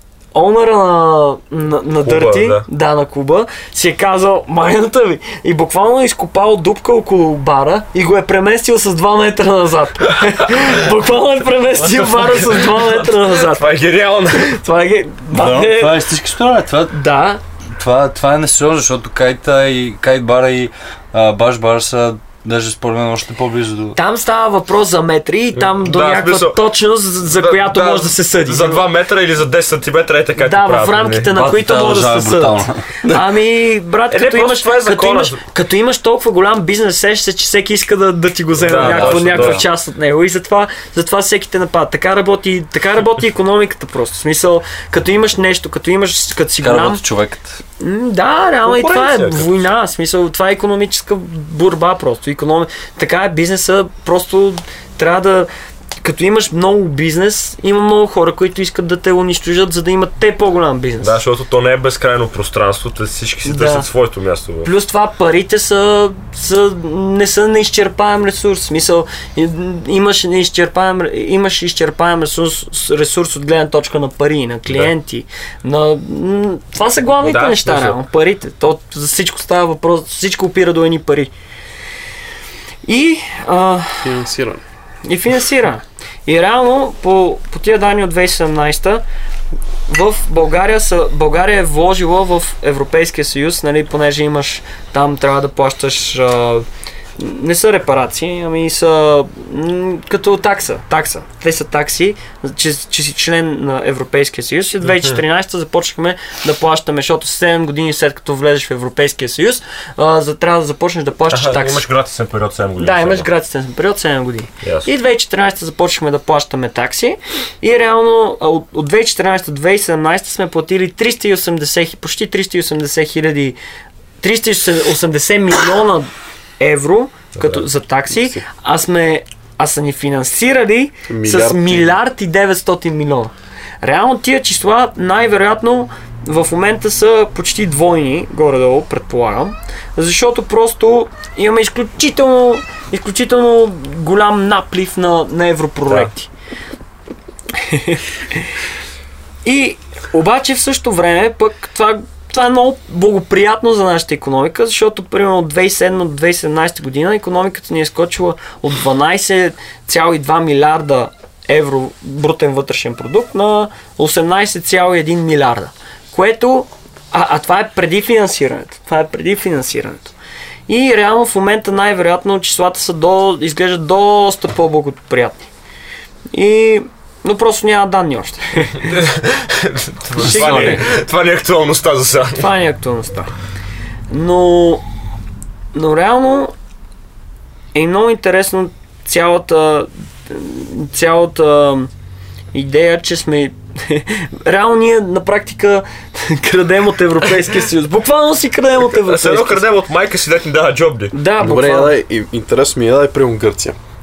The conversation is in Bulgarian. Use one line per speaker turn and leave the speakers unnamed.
Онъра на, на, на
Клуба,
Дърти,
да.
да, на клуба, си е казал майната ви и буквално е изкопал дупка около бара и го е преместил с 2 метра назад. буквално е преместил бара с 2 метра назад.
Това е гениално.
Това е...
Да,
Да, е...
това е истински стора. Това,
да,
това, това е несериозно, защото кайта и кайт бара и а, баш бара са даже според мен още по-близо до...
там става въпрос за метри и там до
Да,
някаква
смисъл-
точност, за, за която може да се съди.
За 2 метра или за 10 см е така. нали?
да, в рамките на
Бат,
които
тази
може да
държава
се
е
съдят.
брутална.
Ами, брат,
Е, не,
като,
просто
имаш,
това е
като,
закона.
имаш, като имаш толкова голям бизнес, сещаш се, че всеки иска да, да ти го вземе
Да,
някаква,
точно,
някаква
да.
част от него и затова, затова всеки те напада. Така работи, така работи економиката просто. В смисъл, като имаш нещо, като имаш, като си
Така
голям,
работи човекът.
М, Да, реално и това е
Конкуренция, като
война, в смисъл, това е економическа борба просто. Економ... Така е бизнеса, просто трябва да... като имаш много бизнес, има много хора, които искат да те унищожат, за да имат те по-голям бизнес.
Да, защото то не е безкрайно пространство, те всички си
Да.
търсят своето място. бе.
Плюс това парите са, са не са неизчерпаем ресурс. В Смисъл, и- имаш, неизчерпаем, имаш изчерпаем ресурс, ресурс от гледна точка на пари, на клиенти. На, м, това са главните
Да,
неща,
смисъл.
реално. Парите. То, за всичко става въпрос, всичко опира до едни пари. И а,
е Финансиране.
и финансиране. И реално по, по тия данни от 2017 в България, са, България е вложила в Европейския съюз, нали, понеже имаш там трябва да плащаш а, не са репарации, ами са м, като такса. такса. Те са такси, че, че си член на Европейския съюз. И 2014 започнахме да плащаме, защото 7 години след като влезеш в Европейския съюз, а, за, трябва да започнеш да плащаш
Аха,
такса.
имаш гратисен период 7 години.
Да, имаш
сега.
гратисен период 7 години.
Ясно.
И 2014 започнахме да плащаме такси и реално а, от, от 2014-2017 сме платили 380, хи- почти 380 хиляди, 380 милиона евро като, за такси, а сме а са ни финансирали
Милиард
с
и-
милиард и 900 милиона. Реално тия числа най-вероятно в момента са почти двойни, горе-долу, предполагам, защото просто имаме изключително, изключително голям наплив на, на европроекти. И обаче в същото време пък това, това е много благоприятно за нашата економика, защото примерно от 2007 до 2017 година економиката ни е скочила от 12,2 милиарда евро брутен вътрешен продукт на 18,1 милиарда. Което, а, а това е преди финансирането. Това е преди финансирането. И реално в момента най-вероятно числата са до, изглеждат доста по-благоприятни. И, но просто няма данни още.
това, не, е- това не е актуалността за сега.
Това е актуалността. Но, но реално е много интересно цялата, цялата идея, че сме... Реално ние на практика крадем от Европейския съюз. Буквално си крадем от
А се
Европейския
едно
съюз.
крадем от майка си, дет ни дава джобди.
Да,
Добре, я
буквално.
дай, и- интересно ми е, я дай прием Гърция.